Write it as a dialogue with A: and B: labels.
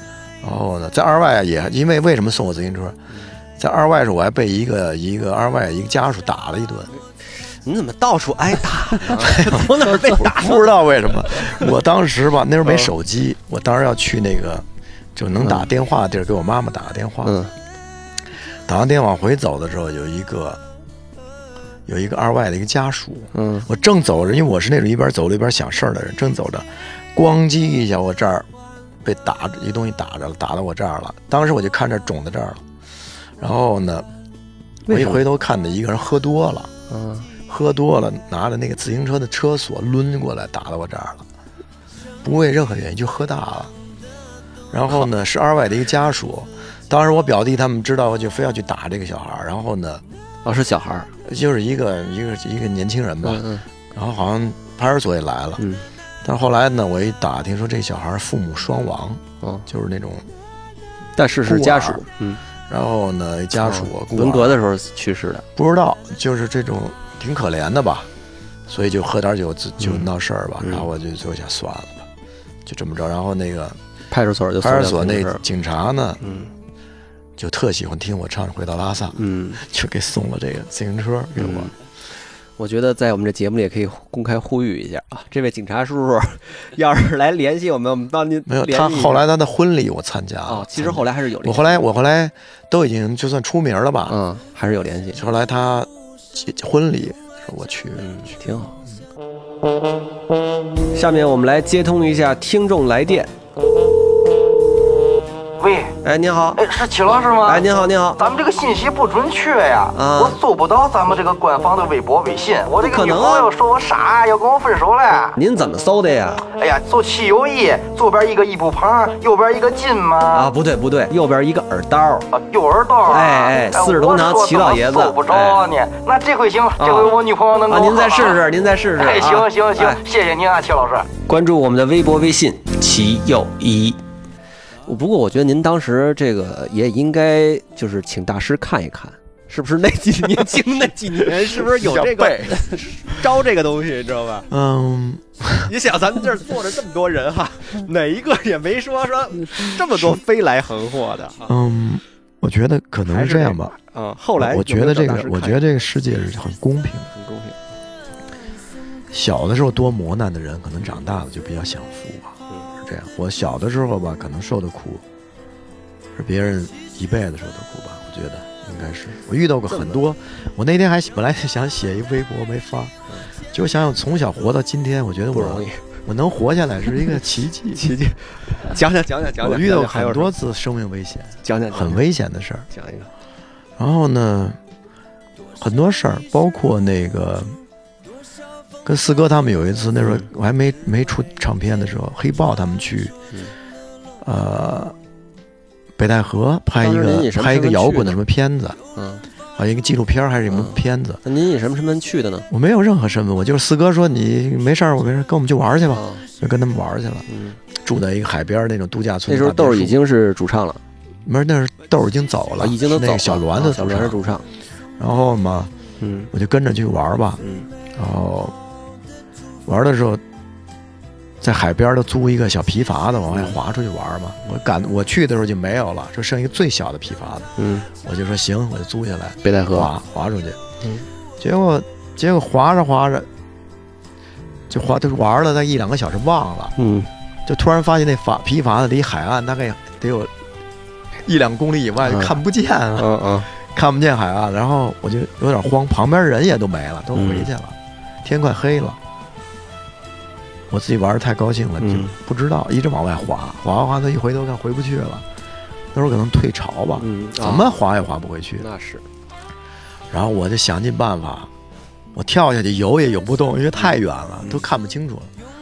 A: 然后呢，在二外啊也因为为什么送我自行车，
B: 嗯
A: 在二外时候我还被一个一个二外一个家属打了一顿，
B: 你怎么到处挨 打呢？从哪儿被打？
A: 不知道为什么。我当时吧，那时候没手机，我当时要去那个就能打电话的地儿给我妈妈打个电话。
B: 嗯
A: 打完电话回走的时候，有一个有一个二外的一个家属，
B: 嗯
A: 我正走着，因为我是那种一边走路一边想事儿的人，正走着，咣叽一下，我这儿被打着一东西打着了，打到我这儿了。当时我就看这儿肿在这儿了，然后呢，我一回头看到一个人喝多了，
B: 嗯，
A: 喝多了拿着那个自行车的车锁抡过来打到我这儿了，不为任何原因就喝大了。然 后呢，是二外的一个家属，当时我表弟他们知道就非要去打这个小孩儿，然后呢，
B: 哦，是小孩儿。
A: 就是一个一个一个年轻人吧，
B: 嗯
A: 然后好像派出所也来了，
B: 嗯
A: 但是后来呢，我一打听说这小孩父母双亡，
B: 哦，
A: 就是那种，
B: 但是是家属
A: 孤儿，
B: 嗯，
A: 然后呢家属啊
B: 哦
A: 孤儿
B: 文革的时候去世的。
A: 不知道，就是这种挺可怜的吧，所以就喝点酒自就
B: 嗯
A: 闹事儿吧，
B: 嗯
A: 然后我就就想算了吧，就这么着。然后那个
B: 派出所就
A: 派出所那
B: 送了
A: 警察呢，
B: 嗯
A: 就特喜欢听我唱《回到拉萨》，
B: 嗯，
A: 就给送了这个自行车给我
B: 嗯。我觉得在我们这节目里也可以公开呼吁一下啊，这位警察叔叔， 要是来联系我们，我们帮您
A: 没有，
B: 联
A: 他
B: 系一下
A: 后来他的婚礼我参加了
B: 哦，其实后来还是有联系，
A: 我后来我后来都已经就算出名了吧，
B: 嗯还是有联系，
A: 后来他婚礼说我去，
B: 嗯，挺好。下面我们来接通一下听众来电。
C: 喂，
B: 哎，您好，
C: 哎，是齐老师吗？
B: 哎，您好，您好，
C: 咱们这个信息不准确呀，
B: 啊
C: 我搜不到咱们这个官方的微博、微信。我这
B: 不
C: 个
B: 可
C: 女
B: 能啊
C: 朋友说我傻，要跟我分手了。
B: 您怎么搜的呀？
C: 哎呀，搜汽油一，左边一个一步旁，右边一个金嘛。
B: 啊，不对不对，右边一个耳刀，
C: 啊，幼儿道啊！
B: 哎哎四世同堂
C: 我说
B: 齐老爷子哎
C: 怎么搜不着呢。那这回行了，这回我女朋友能
B: 啊，
C: 跟我
B: 您再
C: 好
B: 试
C: 了
B: 试，您再试试。
C: 哎，
B: 啊
C: 行行行
B: 哎，
C: 谢谢您啊，齐老师。
B: 关注我们的微博、微信“齐友一”。不过我觉得您当时这个也应该就是请大师看一看，是不是那几年经那几年是不是有这个 招这个东西，你知道吧？
A: 嗯，
B: 你想咱们这儿坐着这么多人哈，哪一个也没说说这么多飞来横祸的啊。
A: 嗯，我觉得可能
B: 还
A: 是
B: 是
A: 这样吧。
B: 嗯，后来
A: 我
B: 有没
A: 觉
B: 有
A: 得
B: 找
A: 这
B: 大
A: 个
B: 师，
A: 我
B: 看
A: 觉得这个世界是很公平的。
B: 很公平。
A: 小的时候多磨难的人，可能长大了就比较享福吧，
B: 嗯
A: 是这样。我小的时候吧，可能受的苦是别人一辈子受的苦吧，我觉得应该是。我遇到过很多，我那天还本来想写一微博没发，就想想从小活到今天，我觉得
B: 嗯不
A: 我
B: 容易，
A: 我能活下来是一个奇迹。
B: 奇迹，讲讲讲讲讲
A: 我
B: 讲，
A: 遇到过
B: 讲讲还有
A: 很
B: 什么
A: 多次生命危险，
B: 讲讲
A: 很危险的事儿。
B: 讲一个
A: 然后呢，很多事儿，包括那个跟四哥他们有一次，那时候
B: 嗯
A: 我还没没出唱片的时候，黑豹他们去，
B: 嗯
A: 呃，北戴河拍一
B: 当时您
A: 个
B: 以什么
A: 拍一个
B: 身份
A: 摇
B: 去
A: 滚的
B: 的
A: 什么片子
B: 嗯，
A: 啊，一个纪录片儿还是什么
B: 嗯
A: 片子，
B: 那您以什么身份去的呢？
A: 我没有任何身份，我就是四哥说你没事儿，我没事儿，跟我们去玩儿去吧，
B: 啊，
A: 就跟他们玩儿去了，
B: 嗯，
A: 住在一个海边儿那种度假村。
B: 那时候
A: 大别
B: 豆儿已
A: 墅
B: 经是主唱了，
A: 没事，那时候豆儿已经走了，
B: 已经都走
A: 是那
B: 了
A: 个小栾
B: 啊
A: 子
B: 小
A: 出
B: 栾是
A: 场
B: 主唱，
A: 然后嘛，
B: 嗯
A: 我就跟着去玩儿吧。
B: 嗯
A: 然后玩的时候，在海边儿都租一个小皮筏子往外划出去玩儿嘛。我赶我去的时候就没有了，就剩一个最小的皮筏子，
B: 嗯，
A: 我就说行，我就租下来
B: 北戴河，
A: 划划出去。
B: 嗯
A: 结果结果划着划着，就划就玩了那一两个小时忘了，
B: 嗯，
A: 就突然发现那筏皮筏子离海岸大概得有一两公里以外就
B: 嗯
A: 看不见了。
B: 嗯嗯，
A: 看不见海岸，然后我就有点慌，旁边人也都没了，都回去了，
B: 嗯
A: 天快黑了。我自己玩的太高兴了，就
B: 嗯
A: 不知道，一直往外滑，滑滑滑，他一回头看回不去了，那时候可能退潮吧，
B: 嗯啊
A: 怎么滑也滑不回去。
B: 那是，
A: 然后我就想尽办法，我跳下去游也游不动，因为太远了，都看不清楚了。